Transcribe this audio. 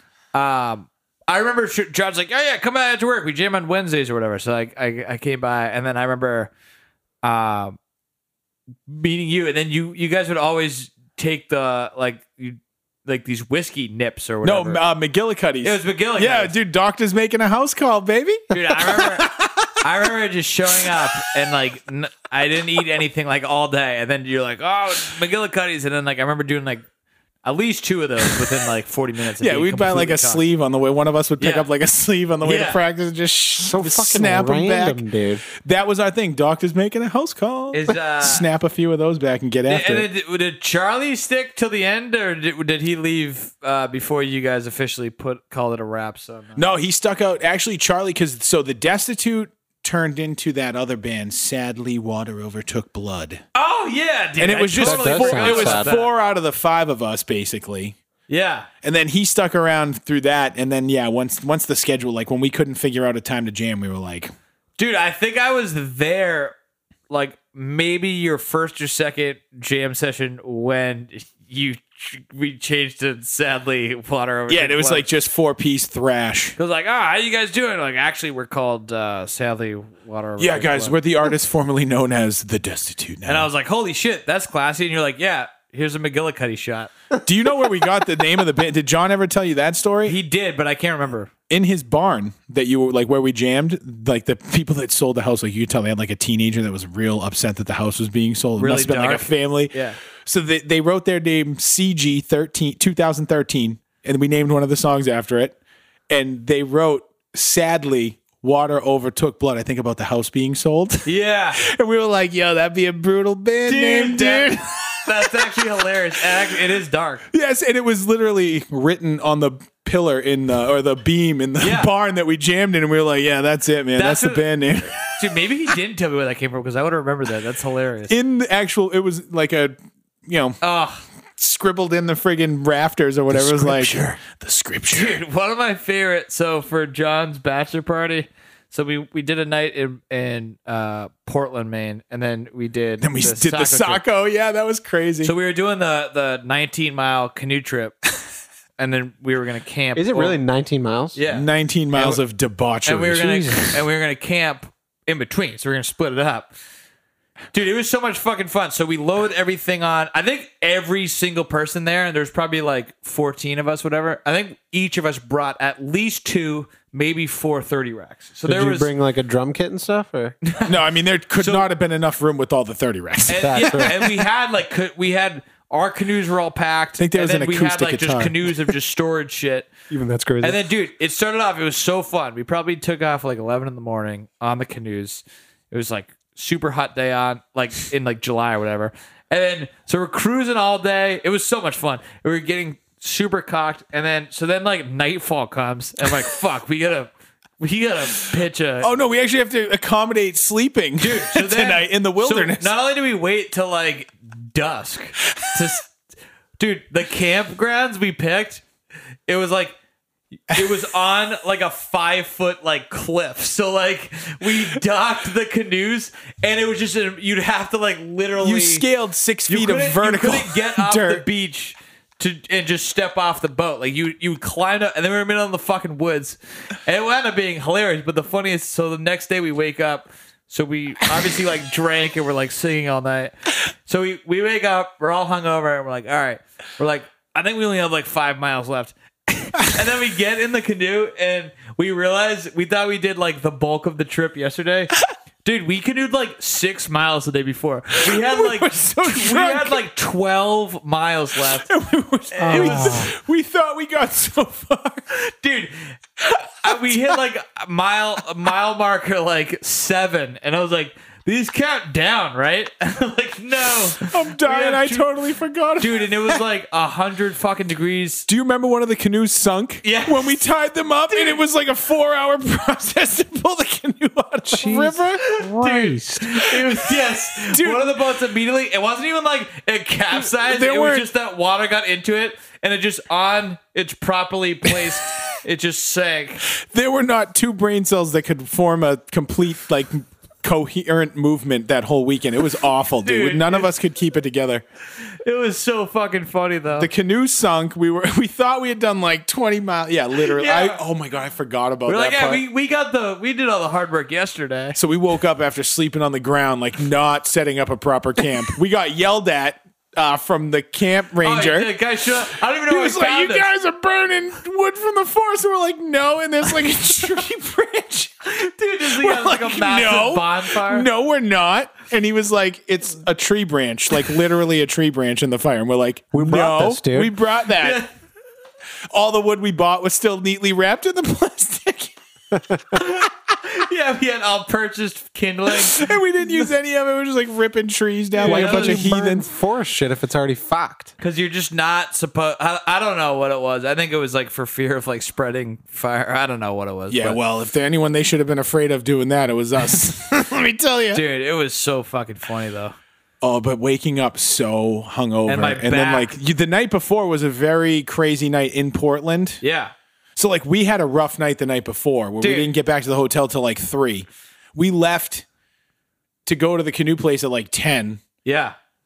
um, I remember sh- John's like, "Oh yeah, come out after work. We jam on Wednesdays or whatever." So like, I I came by, and then I remember, um, meeting you, and then you you guys would always take the like you like these whiskey nips or No, whatever. uh, McGillicuddy's. it was McGillicuddy. Yeah, dude. Doctor's making a house call, baby. dude. I remember, I remember just showing up and like n- I didn't eat anything like all day, and then you're like, oh, McGillicuddy's, and then like I remember doing like at least two of those within like 40 minutes. of Yeah, being we'd buy like a completely gone. sleeve on the way. One of us would pick Yeah. up like a sleeve on the way Yeah. to practice and just sh- So fucking snap 'em random, back. dude. That was our thing. Doctor's making a house call. Is, uh, snap a few of those back and get after And it. then did, did Charlie stick till the end, or did, did he leave uh, before you guys officially put called it a wrap? So no. No, he stuck out. Actually, Charlie, because so the Destitute turned into that other band. Sadly, water overtook blood, oh yeah, dude, and it I was just totally That does four, forgot sound it was about sad. that. four out of the five of us basically. Yeah, And then he stuck around through that, and then yeah, once once the schedule, like when we couldn't figure out a time to jam, we were like, dude, I think I was there, like maybe your first or second jam session when you ch- we changed to sadly water over. yeah, and it was like just four piece thrash. It was like, oh, how you guys doing? Like, actually, we're called uh, sadly water. Over Yeah, Big guys, Blood. we're the artist formerly known as the Destitute. And I Now, was like, holy shit, that's classy. And you're like, yeah, here's a McGillicuddy shot. do you know where we got the name of the band? Did John ever tell you that story? He did, but I can't remember. in his barn that you were like where we jammed, like the people that sold the house, like you could tell they had like a teenager that was real upset that the house was being sold. It Really must have been like dark. a family. Yeah. So they, they wrote their name CG 13, 2013, and we named one of the songs after it. And they wrote, sadly, water overtook blood. I think about the house being sold. Yeah, and we were like, yo, that'd be a brutal band name, dude. that's actually hilarious. It act- It is dark. Yes, and it was literally written on the pillar in the or the beam in the Yeah. barn that we jammed in, and we were like, "Yeah, that's it, man. That's That's, what- the band name." Dude, maybe he didn't tell me where that came from because I would have remembered that. That's hilarious. in the actual, it was like a you know Ugh. scribbled in the friggin' rafters or whatever. It was like the scripture. Dude, one of my favorite. So for John's bachelor party, so we we did a night in in uh, Portland, Maine, and then we did Then we did the soccer trip. Socko. Yeah, that was crazy. So we were doing the the 19 mile canoe trip, and then we were gonna camp. Is it Well, really 19 miles? Yeah, Nineteen miles And of debauchery. and we were gonna Jesus. and we were gonna camp in between. So we are gonna split it up. Dude, it was so much fucking fun. So we load everything on. I think every single person there, and there's probably like 14 of us, whatever. I think each of us brought at least two, maybe four 30 racks. So Did there you was bring like a drum kit and stuff? Or no, I mean there could not have been enough room with all the thirty racks. and, That's yeah, right. and we had like co- we had our canoes were all packed. I think there was and then an we had acoustic like guitar. just canoes of just storage shit. even that's crazy. And then, dude, it started off. It was so fun. We probably took off like eleven in the morning on the canoes. It was like super hot day on, like in like July or whatever. And then, so we're cruising all day. It was so much fun. We were getting super cocked, and then so then like nightfall comes, and I'm like, fuck, we gotta, we gotta pitch a. Oh no, we actually have to accommodate sleeping So then- tonight in the so wilderness. not only do we wait till like dusk to, s- dude, the campgrounds we picked, it was like It was on like a five foot like cliff, so like we docked the canoes, and it was just you'd have to like literally You scaled six you feet of couldn't- vertical You couldn't get off the dirt. beach to and just step off the boat. Like you, you climbed up, and then we were in the middle of the fucking woods, and it wound up being hilarious. But the funniest, so the next day we wake up. So we obviously like drank and we're like singing all night. So we, we wake up, we're all hungover, and we're like, all right, we're like, I think we only have like five miles left. and then we get in the canoe and we realize we thought we did like the bulk of the trip yesterday. Dude, we canoed like six miles the day before. We had like so we had drunk. like twelve miles left, It was- we thought we got so far. dude. uh, We hit like a mile a mile marker like seven, and I was like, "These count down, right?" like, no, I'm dying. have I two- totally forgot. dude. And it was like a hundred fucking degrees. Do you remember one of the canoes sunk? Yes. When we tied them up, and it was like a four-hour process to pull the canoe out of the river. Christ. It was yes, Dude. One of the boats immediately. It wasn't even like it capsized. There it was weren't- just that water got into it, and it just on its properly placed. it just sank. There were not two brain cells that could form a complete like coherent movement that whole weekend. It was awful, dude. Dude. None of us could keep it together. It was so fucking funny though. The canoe sunk. We were we thought we had done like 20 miles. Yeah, literally. Yeah. I, oh my god, I forgot about We're that like, yeah, part. we, we got the we did all the hard work yesterday. So we woke up after sleeping on the ground, like not setting up a proper camp. we got yelled at uh, from the camp ranger. Oh, yeah, guy showed up. I don't even know he where was he like, "You found us." guys are burning wood from the forest," and we're like, "No!" And there's like a tree branch. Dude, this thing We're has like, a massive no, bonfire. No, we're not. And he was like, "It's a tree branch, like literally a tree branch in the fire." And we're like, "We brought this, dude." We brought that. All the wood we bought was still neatly wrapped in the plastic, Yeah, we had all purchased kindling. and we didn't use any of it. We were just like ripping trees down like Yeah, a bunch of you Burn heathens. forest shit if it's already fucked. Because you're just not supposed. I, I don't know what it was. I think it was like for fear of like spreading fire. I don't know what it was. Yeah, but- well, if there anyone they should have been afraid of doing that, it was us. Let me tell you. Dude, it was so fucking funny though. Oh, but waking up so hungover, And my then back. like you, the night before was a very crazy night in Portland. Yeah. So like we had a rough night the night before where Dude. we didn't get back to the hotel till like three. We left to go to the canoe place at like ten. Yeah.